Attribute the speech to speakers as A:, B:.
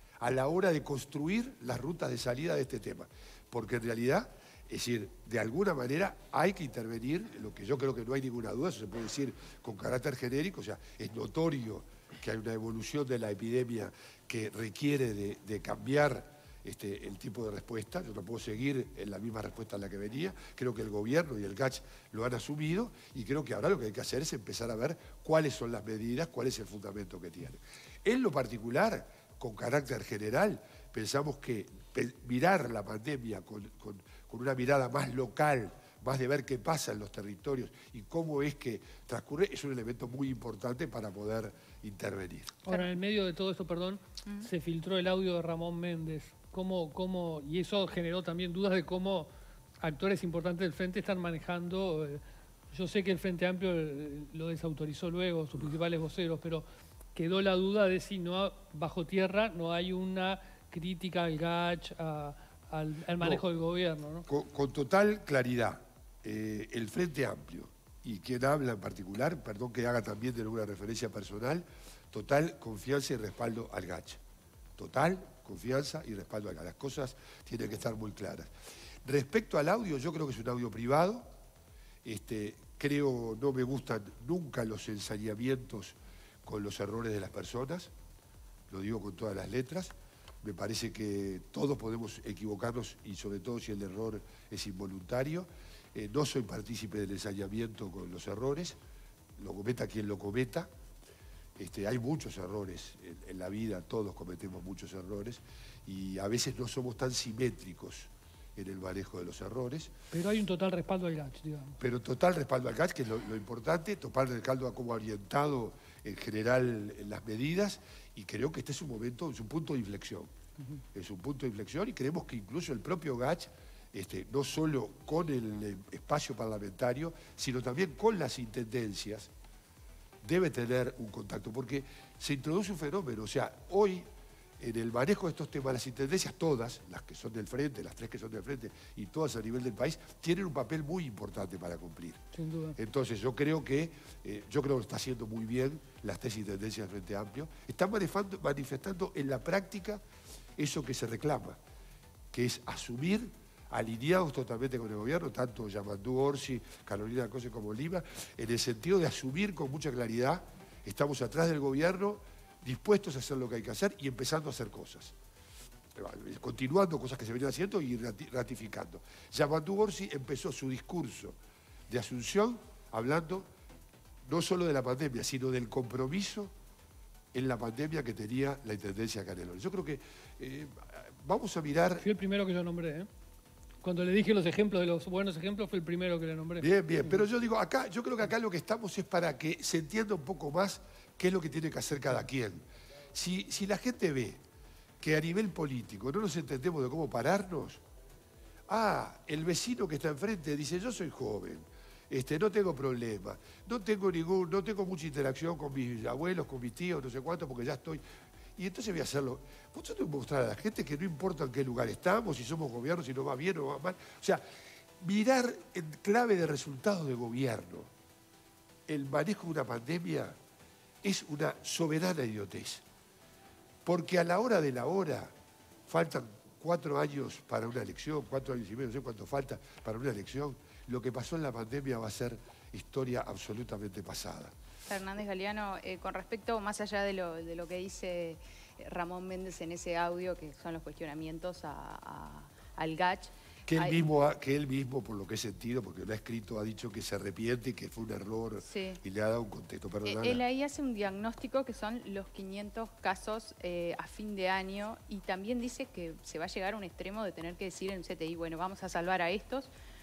A: a la hora de construir las rutas de salida de este tema. Porque en realidad, es decir, de alguna manera hay que intervenir, lo que yo creo que no hay ninguna duda, eso se puede decir con carácter genérico, o sea, es notorio que hay una evolución de la epidemia que requiere de, cambiar este, el tipo de respuesta. Yo no puedo seguir en la misma respuesta en la que venía. Creo que el gobierno y el GACH lo han asumido y creo que ahora lo que hay que hacer es empezar a ver cuáles son las medidas, cuál es el fundamento que tiene. En lo particular, con carácter general, pensamos que mirar la pandemia con una mirada más local, más de ver qué pasa en los territorios y cómo es que transcurre, es un elemento muy importante para poder intervenir.
B: Ahora, en el medio de todo esto, perdón, se filtró el audio de Ramón Méndez. ¿Cómo, cómo, y eso generó también dudas de cómo actores importantes del Frente están manejando. Eh, yo sé que el Frente Amplio eh, lo desautorizó luego, sus principales voceros, pero quedó la duda de si no bajo tierra no hay una crítica al GACH, al, manejo del gobierno.
A: con, total claridad. Eh, el Frente Amplio y quien habla en particular, perdón que haga también de alguna referencia personal, total confianza y respaldo al GACH. Total confianza y respaldo al GACH. Las cosas tienen que estar muy claras. Respecto al audio, yo creo que es un audio privado. Este, creo, no me gustan nunca los ensañamientos con los errores de las personas. Lo digo con todas las letras. Me parece que todos podemos equivocarnos y sobre todo si el error es involuntario. Eh, no soy partícipe del ensayamiento con los errores, lo cometa quien lo cometa. Este, hay muchos errores en, la vida, todos cometemos muchos errores y a veces no somos tan simétricos en el manejo de los errores.
B: Pero hay un total respaldo al GACH, digamos.
A: Pero total respaldo al GACH, que es lo, importante, total respaldo a cómo ha orientado en general las medidas y creo que este es un momento, es un punto de inflexión. Es un punto de inflexión y creemos que incluso el propio GACH este, no solo con el espacio parlamentario, sino también con las intendencias, debe tener un contacto, porque se introduce un fenómeno, o sea, hoy en el manejo de estos temas, las intendencias todas, las que son del frente, las tres que son del frente y todas a nivel del país, tienen un papel muy importante para cumplir.
B: Sin duda.
A: Entonces yo creo que, eh, yo creo que está haciendo muy bien las tres intendencias del Frente Amplio, están manifestando en la práctica eso que se reclama, que es asumir alineados totalmente con el gobierno, tanto Yamandú Orsi, Carolina Cose como Lima, en el sentido de asumir con mucha claridad, estamos atrás del gobierno, dispuestos a hacer lo que hay que hacer y empezando a hacer cosas. Continuando cosas que se venían haciendo y ratificando. Yamandú Orsi empezó su discurso de asunción hablando no solo de la pandemia, sino del compromiso en la pandemia que tenía la Intendencia Canelones. Yo creo que eh, vamos a mirar...
B: Fui el primero que yo nombré, ¿eh? Cuando le dije los ejemplos de los buenos ejemplos, fue el primero que le nombré.
A: Bien, bien. Pero yo digo, acá, yo creo que acá lo que estamos es para que se entienda un poco más qué es lo que tiene que hacer cada quien. Si, si la gente ve que a nivel político no nos entendemos de cómo pararnos, ah, el vecino que está enfrente dice, yo soy joven, este, no tengo problema, no tengo ningún, no tengo mucha interacción con mis abuelos, con mis tíos, no sé cuánto, porque ya estoy y entonces voy a hacerlo. Vos tenés que mostrar a la gente que no importa en qué lugar estamos, si somos gobierno, si nos va bien o va mal. O sea, mirar en clave de resultados de gobierno el manejo de una pandemia es una soberana idiotez. Porque a la hora de la hora faltan cuatro años para una elección, cuatro años y medio, no sé cuánto falta para una elección. Lo que pasó en la pandemia va a ser historia absolutamente pasada.
C: Fernández Galeano, eh, con respecto, más allá de lo, de lo que dice eh, Ramón Méndez en ese audio, que son los cuestionamientos al GACH,
A: que él, mismo, que él mismo, por lo que he sentido, porque lo ha escrito, ha dicho que se arrepiente y que fue un error y le ha dado un contexto.
C: Perdón, él ahí hace un diagnóstico que son los 500 casos eh, a fin de año y también dice que se va a llegar a un extremo de tener que decir en CTI, bueno, vamos a salvar a estos,